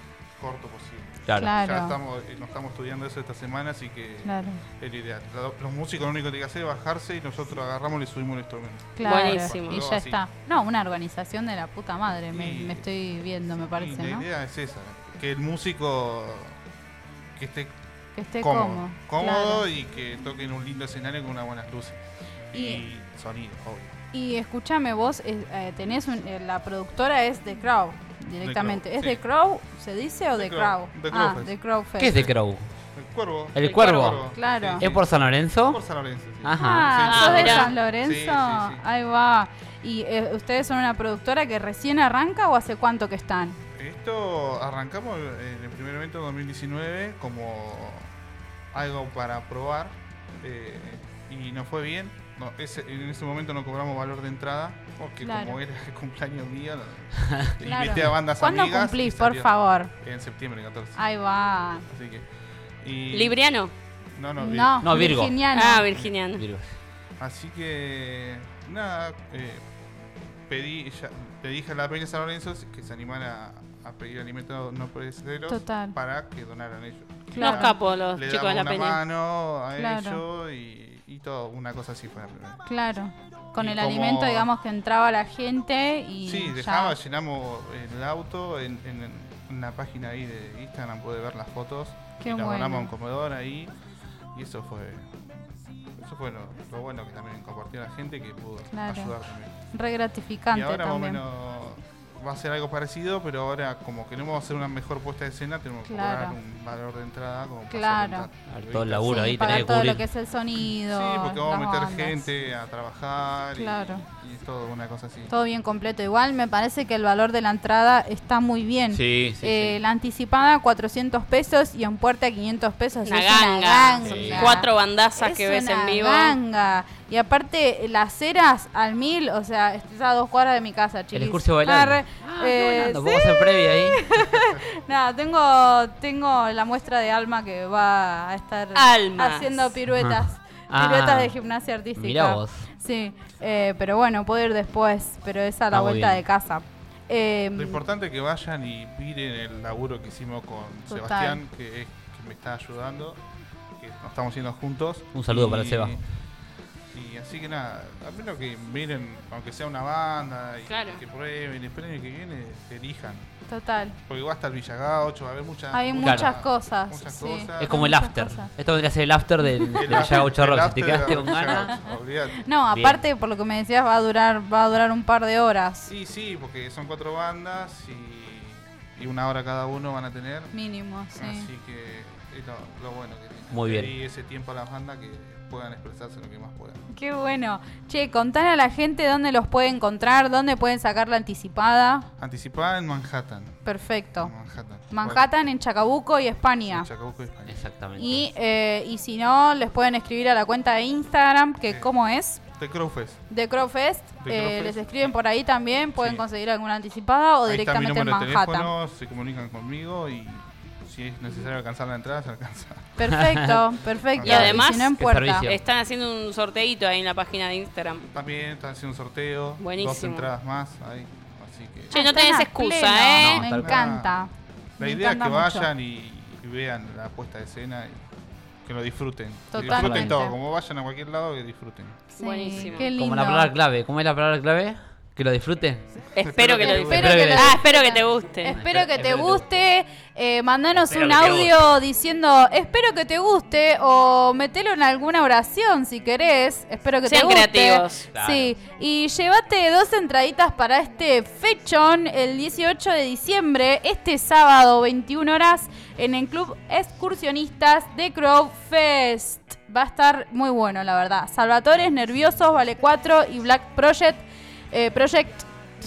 corto posible. Claro. Claro. Ya estamos, eh, nos estamos estudiando eso esta semana, así que Ah, Claro. es lo ideal. Lo- Los músicos lo único que tienen que hacer es bajarse y nosotros agarramos y le subimos el instrumento. Claro. Buenísimo. Y Todo ya así. está. No, una organización de la puta madre. Me, Y- me estoy viendo, me y parece, la ¿no? idea es esa, que el músico que esté Que esté cómodo, cómodo. cómodo claro. y que toque en un lindo escenario con unas buenas luces y, Y- sonido, obvio. Y escúchame, vos eh, eh, tenés un- eh, la productora es The Crow directamente. Crow, ¿Es sí. The Crow? ¿Se dice o The The, Crow, Crow? The Crow Ah, Fest. The Crow Fest. ¿Qué es de Crow? El cuervo. El cuervo. Claro. sí, sí. ¿Es por San Lorenzo? Por San Lorenzo, sí. Ajá. Ah, Sí, ¿sos de mirá. San Lorenzo? Sí, sí, sí. Ahí va. ¿Y eh, ustedes son una productora que recién arranca o hace cuánto que están? Esto arrancamos en el primer evento de 2019 como algo para probar eh, y nos fue bien. No, ese- en ese momento no cobramos valor de entrada porque Claro. como era el cumpleaños mío, no- Claro. invité a bandas ¿Cuándo amigas. y cumplís, por salió favor? Ah. En septiembre 14. Ahí va. Así que, y- Libriano. No, no, vi- No, No, Virgo. virginiano. Ah, virginiano. Virgo. Así que, nada, eh, pedí, ya- le dije a la Peña San Lorenzo que se animara a pedir alimentos no perecederos Total. para que donaran ellos. Claro. Los capos, los Le chicos damos de la una peña. mano a Claro. ellos y, y todo, una cosa así fue. la primera. Claro. Con Y el como- alimento, digamos, que entraba la gente y. Sí, ya- dejaba, llenamos el auto en, en- en una página ahí de Instagram, pude ver las fotos. Qué y las bueno. donamos a un comedor ahí y eso fue... Eso fue lo, lo bueno que también compartió la gente que pudo Claro. ayudar también. Re gratificante Y ahora también. más o menos va a ser algo parecido, pero ahora como queremos hacer una mejor puesta de escena, tenemos que Claro. cobrar un valor de entrada como para Claro. solventar. Todo el laburo Sí, ahí, pagar tenés que todo cubrir. lo que es el sonido. Sí, porque vamos a las meter bandas. gente a trabajar y- Claro. y, todo, una cosa así. Todo bien completo. Igual me parece que el valor de la entrada está muy bien. Sí, sí, Eh, sí. La anticipada 400 pesos y en puerta 500 pesos. Una es ganga. una ganga. Sí. Cuatro bandazas Es que ves una en vivo. ganga. Y aparte, las ceras al mil, o sea, estás a dos cuadras de mi casa, chiquis. excursio bailando. Ah, Arre. Eh, Ando, sí, ¿puedo hacer previa ahí? nada, tengo, tengo la muestra de Alma que va a estar Almas. haciendo piruetas. Ah. Piruetas de gimnasia artística. Mirá vos. Sí, eh, pero bueno, puedo ir después, pero es a la Ah, muy vuelta bien. de casa. Eh, Lo importante es que vayan y miren el laburo que hicimos con Total. Sebastián, que, es- que me está ayudando, que nos estamos yendo juntos. Un saludo para el Seba. Y así que nada, al menos que miren, aunque sea una banda, y Claro. que prueben, esperen el que viene, elijan. total. Porque va a estar Villa Gaucho, va a haber muchas, Hay muchas cosas, muchas sí. cosas. Es como el muchas after. cosas. Esto vendría a ser el after del, del after- Yago Chorro. el Si te after quedaste de con Villa ganas. Gaucho, olvídate. No, Bien. aparte, por lo que me decías, va a durar, va a durar un par de horas Sí, sí, porque son cuatro bandas y, y una hora cada uno van a tener. mínimo, sí. Así que es lo, lo bueno que tiene. Muy bien. Y ese tiempo a las bandas que puedan expresarse lo que más puedan. Qué bueno. Che, contale a la gente dónde los puede encontrar, dónde pueden sacar la anticipada. Anticipada en Manhattan. Perfecto. Manhattan. Manhattan en Chacabuco y Bueno, España. en Chacabuco, España. Exactamente. Y, eh, y si no, les pueden escribir a la cuenta de Instagram, que Sí. cómo es, The Crowfest. de Crowfest. The Eh, Crowfest. les escriben por ahí también, pueden Sí. conseguir alguna anticipada o Ahí está mi directamente en número de Manhattan. teléfono, se comunican conmigo y si es necesario alcanzar la entrada, se alcanza. Perfecto, perfecto. Y además, si no en qué puerta. servicio. Están haciendo un sorteito ahí en la página de Instagram. También están haciendo un sorteo. Dos Buenísimo. entradas más ahí. Así que. Che, no Están tenés a excusa, pleno. ¿eh? No, me tal cual. encanta. La Me idea es que encanta mucho. vayan y, y vean la puesta de escena y que lo disfruten. Que Totalmente. disfruten todo, como vayan a cualquier lado que disfruten. Sí, Buenísimo. Qué lindo. Como la palabra clave. ¿Cómo es la palabra clave? Que lo disfruten. Espero que te guste. Espero que lo Ah, disfruten. espero que te guste. Espero que te Espero que te guste. Eh, mandanos Espero un que te audio diciendo espero que te guste o metelo en alguna oración si querés. Espero que Sean te guste. creativos. Sí. Y llévate dos entraditas para este fechón el 18 de diciembre, este sábado, 21 horas, en el Club Excursionistas de Crowfest. Va a estar muy bueno, la verdad. Salvatores, Nerviosos, Vale 4 y Black Project. eh, Project